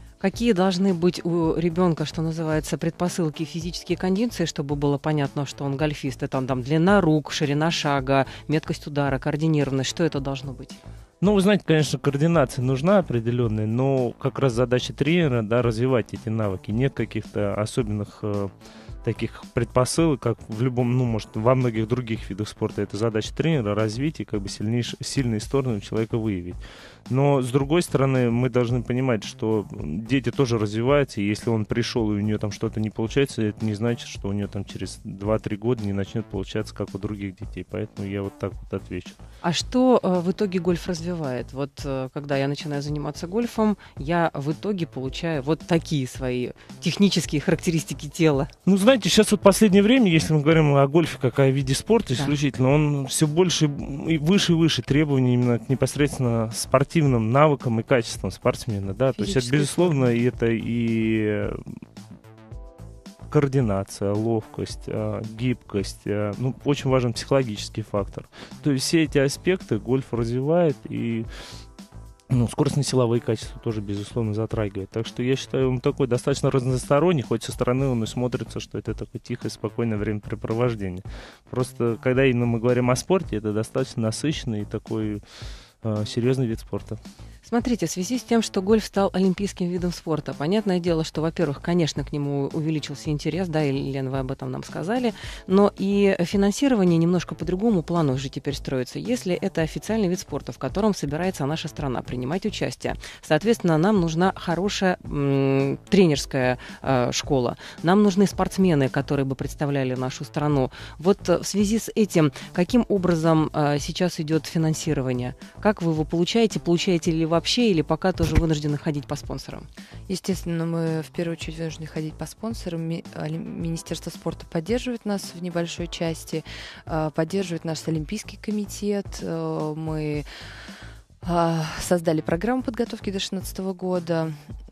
Какие должны быть у ребенка, что называется, предпосылки физические кондиции, чтобы было понятно, что он гольфист? Это там, там длина рук, ширина шага, меткость удара, координированность. Что это должно быть? Ну, вы знаете, конечно, координация нужна определенная, но как раз задача тренера, да, развивать эти навыки. Нет каких-то особенных э, таких предпосылок, как в любом, ну, может, во многих других видах спорта. Это задача тренера развить и как бы сильнейшие, сильные стороны у человека выявить. Но, с другой стороны, мы должны понимать, что дети тоже развиваются, и если он пришел, и у нее там что-то не получается, это не значит, что у нее там через 2-3 года не начнет получаться, как у других детей. Поэтому я вот так вот отвечу. А что э, в итоге гольф развивает? Вот э, когда я начинаю заниматься гольфом, я в итоге получаю вот такие свои технические характеристики тела. Ну, знаете, сейчас вот последнее время, если мы говорим о гольфе как о виде спорта да. исключительно, он все больше и выше и выше требований именно непосредственно спортивных спортивным навыкам и качествам спортсмена, да, то есть это безусловно и это и координация, ловкость, э, гибкость, э, ну, очень важен психологический фактор. То есть все эти аспекты гольф развивает и ну, скоростно-силовые качества тоже, безусловно, затрагивает. Так что я считаю, он такой достаточно разносторонний, хоть со стороны он и смотрится, что это такое тихое, спокойное времяпрепровождение. Просто, когда именно мы говорим о спорте, это достаточно насыщенный такой э, серьезный вид спорта. Смотрите, в связи с тем, что гольф стал олимпийским видом спорта, понятное дело, что, во-первых, конечно, к нему увеличился интерес, да, Елена, вы об этом нам сказали, но и финансирование немножко по другому плану уже теперь строится. Если это официальный вид спорта, в котором собирается наша страна принимать участие, соответственно, нам нужна хорошая м- тренерская э, школа, нам нужны спортсмены, которые бы представляли нашу страну. Вот в связи с этим, каким образом э, сейчас идет финансирование? Как вы его получаете? Получаете ли вы вообще или пока тоже вынуждены ходить по спонсорам? Естественно, мы в первую очередь вынуждены ходить по спонсорам. Министерство спорта поддерживает нас в небольшой части, а, поддерживает наш Олимпийский комитет. Э, мы а, создали программу подготовки до 2016 года